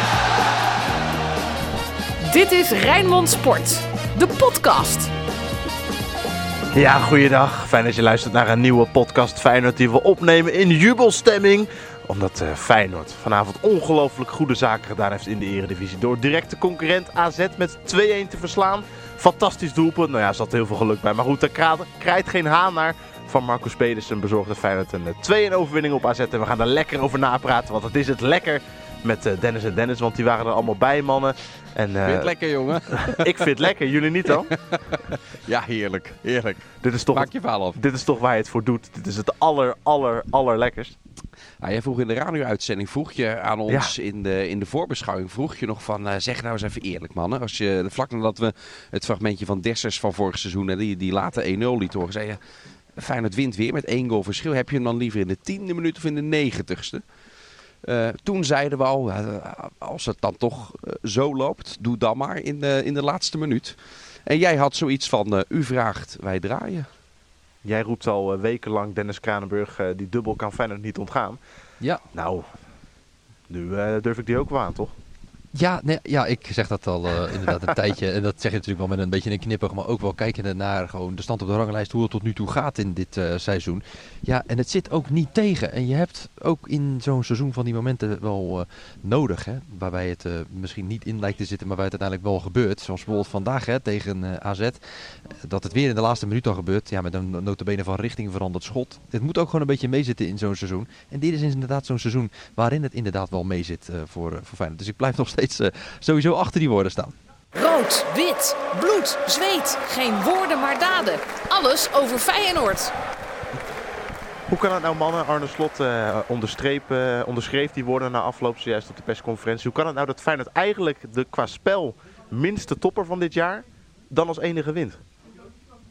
Dit is Rijnmond Sport, de podcast. Ja, goeiedag. Fijn dat je luistert naar een nieuwe podcast Feyenoord die we opnemen in jubelstemming. Omdat eh, Feyenoord vanavond ongelooflijk goede zaken gedaan heeft in de eredivisie. Door directe concurrent AZ met 2-1 te verslaan. Fantastisch doelpunt. Nou ja, er zat heel veel geluk bij. Maar goed, daar krijgt geen haan naar. Van Marcus Pedersen bezorgde Feyenoord een 2-1 overwinning op AZ. En we gaan daar lekker over napraten. Want het is het lekker met eh, Dennis en Dennis. Want die waren er allemaal bij, mannen. En, uh, vind het lekker, jongen? ik vind het lekker. Jullie niet dan? ja, heerlijk. Heerlijk. Dit is toch, Maak je verhaal af. Dit is toch waar je het voor doet. Dit is het aller, aller, allerlekkerst. Nou, jij vroeg in de radio-uitzending, vroeg je aan ons in, de, in de voorbeschouwing, vroeg je nog van, uh, zeg nou eens even eerlijk mannen. Als je, vlak nadat we het fragmentje van Dessers van vorig seizoen, die, die late 1-0 liet horen, zei je, Feyenoord wint weer met één goal verschil. Heb je hem dan liever in de tiende minuut of in de negentigste? Uh, toen zeiden we al, als het dan toch uh, zo loopt, doe dan maar in de, in de laatste minuut. En jij had zoiets van, u vraagt, wij draaien. Jij roept al wekenlang Dennis Kranenburg, die dubbel kan Feyenoord niet ontgaan. Ja. Nou, nu durf ik die ook wel aan, toch? Ja, nee, ja, ik zeg dat al uh, inderdaad een tijdje. En dat zeg je natuurlijk wel met een beetje een knippig, maar ook wel kijkende naar gewoon de stand op de ranglijst, hoe het tot nu toe gaat in dit uh, seizoen. Ja, en het zit ook niet tegen. En je hebt ook in zo'n seizoen van die momenten wel uh, nodig, hè, waarbij het misschien niet in lijkt te zitten, maar waar het uiteindelijk wel gebeurt. Zoals bijvoorbeeld vandaag hè, tegen AZ, dat het weer in de laatste minuut al gebeurt. Ja, met een notabene van richting veranderd schot. Het moet ook gewoon een beetje meezitten in zo'n seizoen. En dit is inderdaad zo'n seizoen waarin het inderdaad wel meezit voor, voor Feyenoord. Dus ik blijf nog steeds uh, sowieso achter die woorden staan. Rood, wit, bloed, zweet. Geen woorden maar daden. Alles over Feyenoord. Hoe kan het nou mannen? Arne Slot uh, onderstreep, uh, onderschreef die woorden na afloop zojuist op de persconferentie. Hoe kan het nou dat Feyenoord eigenlijk de qua spel minste topper van dit jaar dan als enige wint?